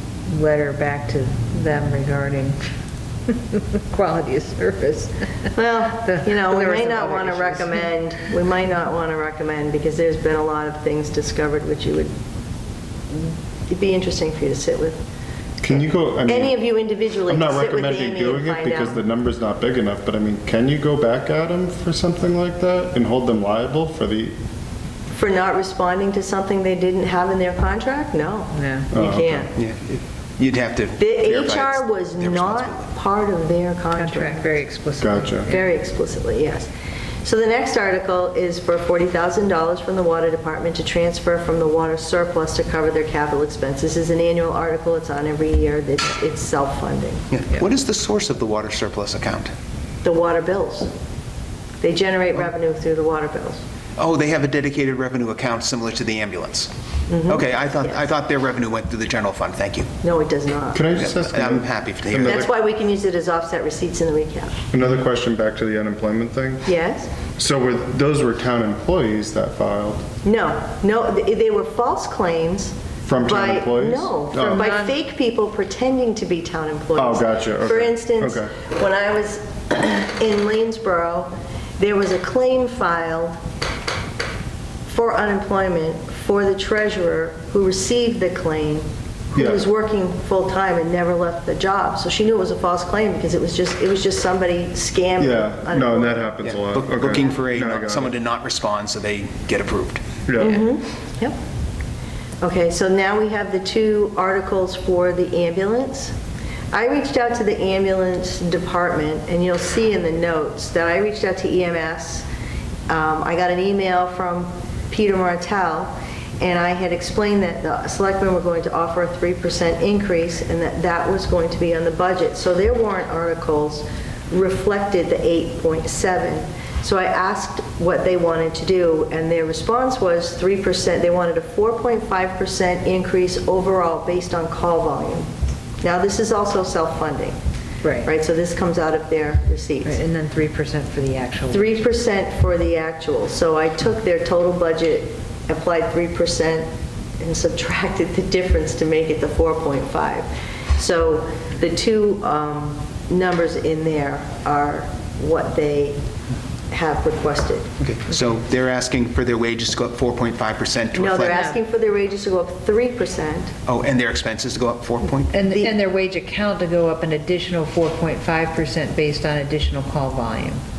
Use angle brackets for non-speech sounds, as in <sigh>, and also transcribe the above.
letter back to them regarding <laughs> quality of service. <laughs> Well, you know, we There were may some not other want to issues. recommend, we might not want to recommend, because there's been a lot of things discovered which you would, it'd be interesting for you to sit with. Can you go, I mean. Any of you individually I'm can not sit with recommending Amy and doing it find because the out. number's not big enough, but I mean, can you go back at them for something like that and hold them liable for the, For not responding to something they didn't have in their contract? No. No. You can't. Yeah, it- You'd have to. The verify it's HR was their not responsibility. part of their Contract, contract. very explicitly. gotcha. Very explicitly, yes. So the next article is for $40,000 from the Water Department to transfer from the water surplus to cover their capital expenses. This is an annual article, it's on every year, it's it's self-funding. Yeah. What is the source of the water surplus account? The water bills. They generate revenue through the water bills. Oh, they have a dedicated revenue account similar to the ambulance. Mm-hmm. Okay, I thought, I thought their revenue went through the general fund, thank you. No, it does not. Can I just ask? I'm another- happy to hear another- That's why we can use it as offset receipts in the recap. Another question back to the unemployment thing. Yes? So were, those were town employees that filed? No, no, th- they were false claims. From town by- employees? No, Oh. from- by fake people pretending to be town employees. Oh, gotcha, For okay, instance, okay. when I was <clears throat> in Lanesboro, there was a claim filed for unemployment for the treasurer who received the claim, who Yeah. was working full-time and never left the job. So she knew it was a false claim because it was just, it was just somebody scamming. Yeah, no, and unemployment. that happens a lot. Look- Okay. Looking for No, I got a, it. someone to not respond so they get approved. Mm-hmm. Yeah, Yep. Okay, so now we have the two articles for the ambulance. I reached out to the ambulance department, and you'll see in the notes that I reached out to EMS. Um, I got an email from Peter Martell, and I had explained that the selectmen were going to offer a 3% increase, and that that was going to be on the budget. So their warrant articles reflected the 8.7. So I asked what they wanted to do, and their response was 3%, they wanted a 4.5% increase overall based on call volume. Now, this is also self-funding. Right. Right, so this comes out of their Right, receipts. And then 3% for the actual. 3% for the actual, so I took their total budget, applied 3%, and <laughs> subtracted the difference to make it the 4.5. So the two um, numbers in there are what they have requested. Okay, so they're asking for their wages to go up 4.5% to No, they're reflect. asking for their wages to go up 3%. Oh, and their expenses to go up 4 point? And, and their wage account to go up an additional 4.5% based on additional call volume.